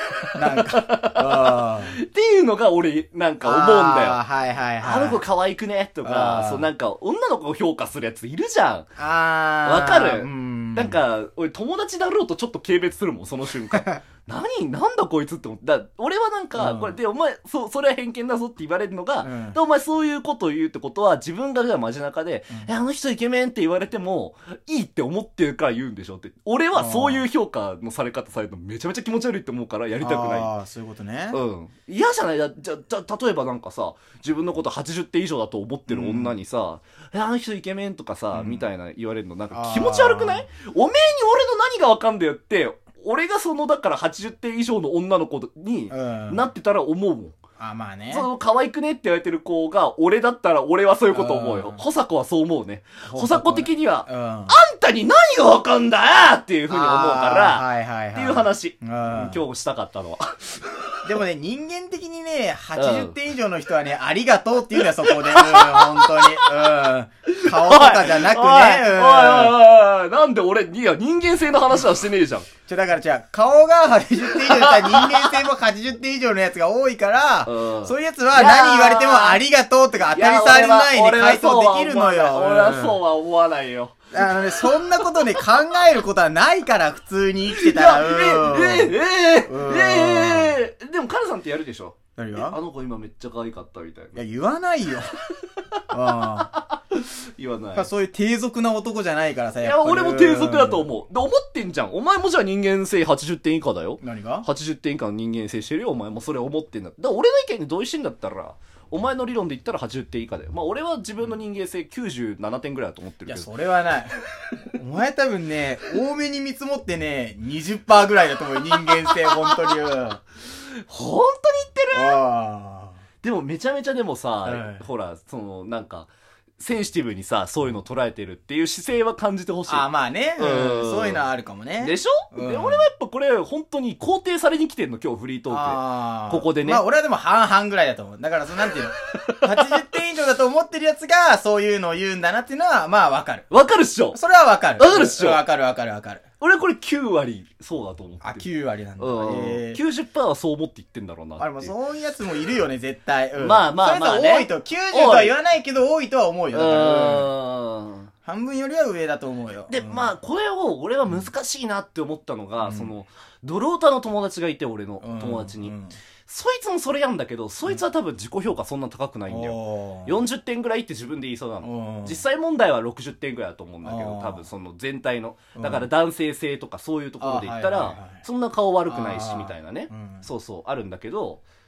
なんか。うっんていうのが俺なんか思うんだよあー。はいはいあはい。の子可愛くねとあかー、そうなんか女の子を評価するやついるじゃん。あーわかるうん。なん、か、俺友達だろうとちょっと軽蔑するもん、その瞬 間。何なんだこいつって思って。だ俺はなんか、うんこれ、で、お前、そう、それは偏見だぞって言われるのが、うんで、お前そういうことを言うってことは、自分がじゃあ街中で、え、あの人イケメンって言われても、いいって思ってるから言うんでしょって。俺はそういう評価のされ方されるのめちゃめちゃ気持ち悪いって思うからやりたくない。ああ、そういうことね。うん。嫌じゃないだじゃ、じゃ、例えばなんかさ、自分のこと80点以上だと思ってる女にさ、え、あの人イケメンとかさ、うんみたいな言われるのなんかあー気持ち悪くないおめえに俺の何がわかんだよって、俺がその、だから80点以上の女の子にうん。なってたら思うもん。あ、まあね。その、可愛くねって言われてる子が、俺だったら俺はそういうこと思ううよん。保坂はそう思うね。保保坂坂的には、うん。ああんたに何がわかんだよっていうふうに思うから、はいはいはい。っていう話。うん今日したかったのは。でもね、人間的にね、80点以上の人はね、ありがとうって言うんだよ、そこで。うん、本当に。うん。顔とかじゃなくね。おいおいおいおいおうん。いなんで俺、いや、人間性の話はしてねえじゃん。ちょ、だからじゃあ、顔が80点以上だったら人間性も80点以上のやつが多いから、うんそういうやつは何言われてもありがとうとか当たり障りないで回答できるのよ。俺はそううは思わないよ。んあのね、そんなことね、考えることはないから、普通に生きていたや、ら。えうん、え、えうんえ、ええ、でも、カナさんってやるでしょ何あがの子今めっちゃ可愛かったみたいいな。や、言わないよ。うん。言わなやっぱい。そういう低俗な男じゃないからさ、いやや、っぱり俺も低俗だと思う。で、思ってんじゃん。お前もじゃあ人間性80点以下だよ。何が80点以下の人間性してるよ、お前もそれ思ってんだ。だから俺の意見に同意してんだったら、お前の理論で言ったら80点以下だよ。まあ俺は自分の人間性97点ぐらいだと思っているけや、ど。それはない。お前多分ね、多めに見積もってね、20%ぐらいだと思うよ、人間 性、本当に。うん本当に言ってるあでもめちゃめちゃでもさ、はいほら、そのなんか、センシティブにさ、そういうの捉えてるっていう姿勢は感じてほしい。あ、まあね、うんうんそういうのはあるかもね。でしょ、うんで俺はやっぱこれ本当に肯定されに来てんの、今日フリートークあーここでねまあ俺はでも半々ぐらいだと思う。だから、そのなんていうの、80点以上だと思ってるやつが、そういうのを言うんだなっていうのは、まあわかる。で。わかるっしょそれはわかる。わかるっしょわかるわかるわかる。俺これ9割そうだと思ってる。あ、9割なんだ。うんへー90%はそう思って言ってんだろうなっていあれう。もそういうやつもいるよね、絶対。うんまあまあまあねそういうやつは多いと、90とは言わないけど多いとは思うよ。だからうんうーん。半分よりは上だと思うよ。で、うんまあ、これを、俺は難しいなって思ったのが、その、ドロータの友達がいて、俺の友達に。うんうんそいつもそれやんだけど、そいつは多分自己評価そんな高くないんだよ。おー40点ぐらいって自分で言いそうなの。うん実際問題は60点ぐらいだと思うんだけあど、ー多分その全体のう。んだから男性性とかそういうところで言ったあーはいはいらはい、そんな顔悪くないしあ、ーみたいなねう。んそうそう、あるんだけど、